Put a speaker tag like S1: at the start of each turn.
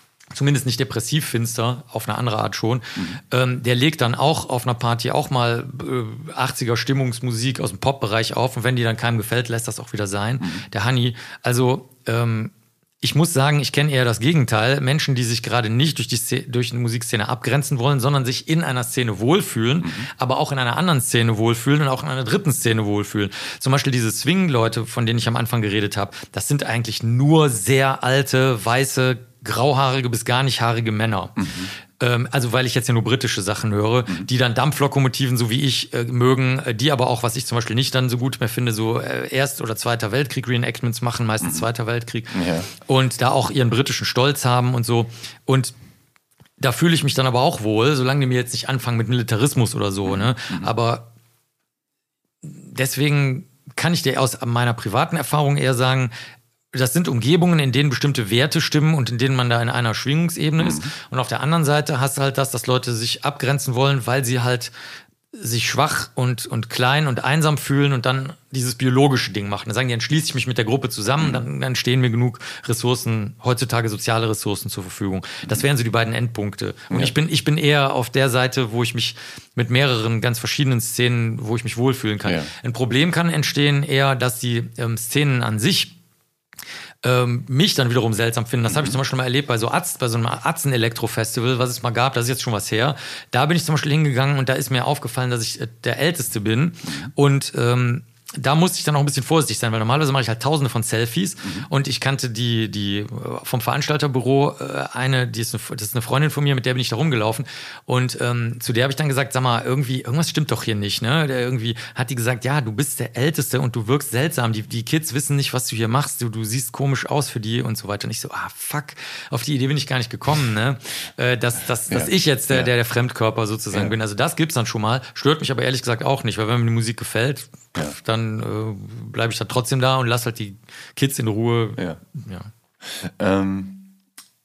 S1: zumindest nicht depressiv finster, auf eine andere Art schon. Mhm. Ähm, der legt dann auch auf einer Party auch mal äh, 80er Stimmungsmusik aus dem Pop-Bereich auf und wenn die dann keinem gefällt, lässt das auch wieder sein. Mhm. Der Honey. Also ähm, ich muss sagen, ich kenne eher das Gegenteil. Menschen, die sich gerade nicht durch die, Szene, durch die Musikszene abgrenzen wollen, sondern sich in einer Szene wohlfühlen, mhm. aber auch in einer anderen Szene wohlfühlen und auch in einer dritten Szene wohlfühlen. Zum Beispiel diese Swing-Leute, von denen ich am Anfang geredet habe, das sind eigentlich nur sehr alte, weiße, grauhaarige bis gar nicht haarige Männer. Mhm. Ähm, also weil ich jetzt ja nur britische Sachen höre, mhm. die dann Dampflokomotiven, so wie ich, äh, mögen, äh, die aber auch, was ich zum Beispiel nicht dann so gut mehr finde, so äh, Erst- oder Zweiter Weltkrieg Reenactments machen, meistens mhm. Zweiter Weltkrieg. Ja. Und da auch ihren britischen Stolz haben und so. Und da fühle ich mich dann aber auch wohl, solange die mir jetzt nicht anfangen mit Militarismus oder so, ne? Mhm. Aber deswegen kann ich dir aus meiner privaten Erfahrung eher sagen, das sind Umgebungen, in denen bestimmte Werte stimmen und in denen man da in einer Schwingungsebene mhm. ist. Und auf der anderen Seite hast du halt das, dass Leute sich abgrenzen wollen, weil sie halt sich schwach und, und klein und einsam fühlen und dann dieses biologische Ding machen. Dann sagen die, dann schließe ich mich mit der Gruppe zusammen, mhm. dann, dann stehen mir genug Ressourcen, heutzutage soziale Ressourcen zur Verfügung. Das wären so die beiden Endpunkte. Und ja. ich bin, ich bin eher auf der Seite, wo ich mich mit mehreren ganz verschiedenen Szenen, wo ich mich wohlfühlen kann. Ja. Ein Problem kann entstehen eher, dass die ähm, Szenen an sich ähm, mich dann wiederum seltsam finden. Das habe ich zum Beispiel mal erlebt bei so Arzt, bei so einem Atzen-Elektro-Festival, was es mal gab, das ist jetzt schon was her. Da bin ich zum Beispiel hingegangen und da ist mir aufgefallen, dass ich äh, der Älteste bin. Und ähm, da musste ich dann auch ein bisschen vorsichtig sein, weil normalerweise mache ich halt tausende von Selfies mhm. und ich kannte die, die äh, vom Veranstalterbüro äh, eine, die ist eine, das ist eine Freundin von mir, mit der bin ich da rumgelaufen und ähm, zu der habe ich dann gesagt, sag mal, irgendwie, irgendwas stimmt doch hier nicht, ne? Der irgendwie hat die gesagt, ja, du bist der Älteste und du wirkst seltsam, die, die Kids wissen nicht, was du hier machst, du, du siehst komisch aus für die und so weiter und ich so, ah, fuck, auf die Idee bin ich gar nicht gekommen, ne? Äh, dass, dass, ja. dass ich jetzt der, der, der Fremdkörper sozusagen ja. bin, also das gibt's dann schon mal, stört mich aber ehrlich gesagt auch nicht, weil wenn mir die Musik gefällt, ja. dann äh, bleibe ich da trotzdem da und lasse halt die Kids in Ruhe.
S2: Ja. ja. Ähm,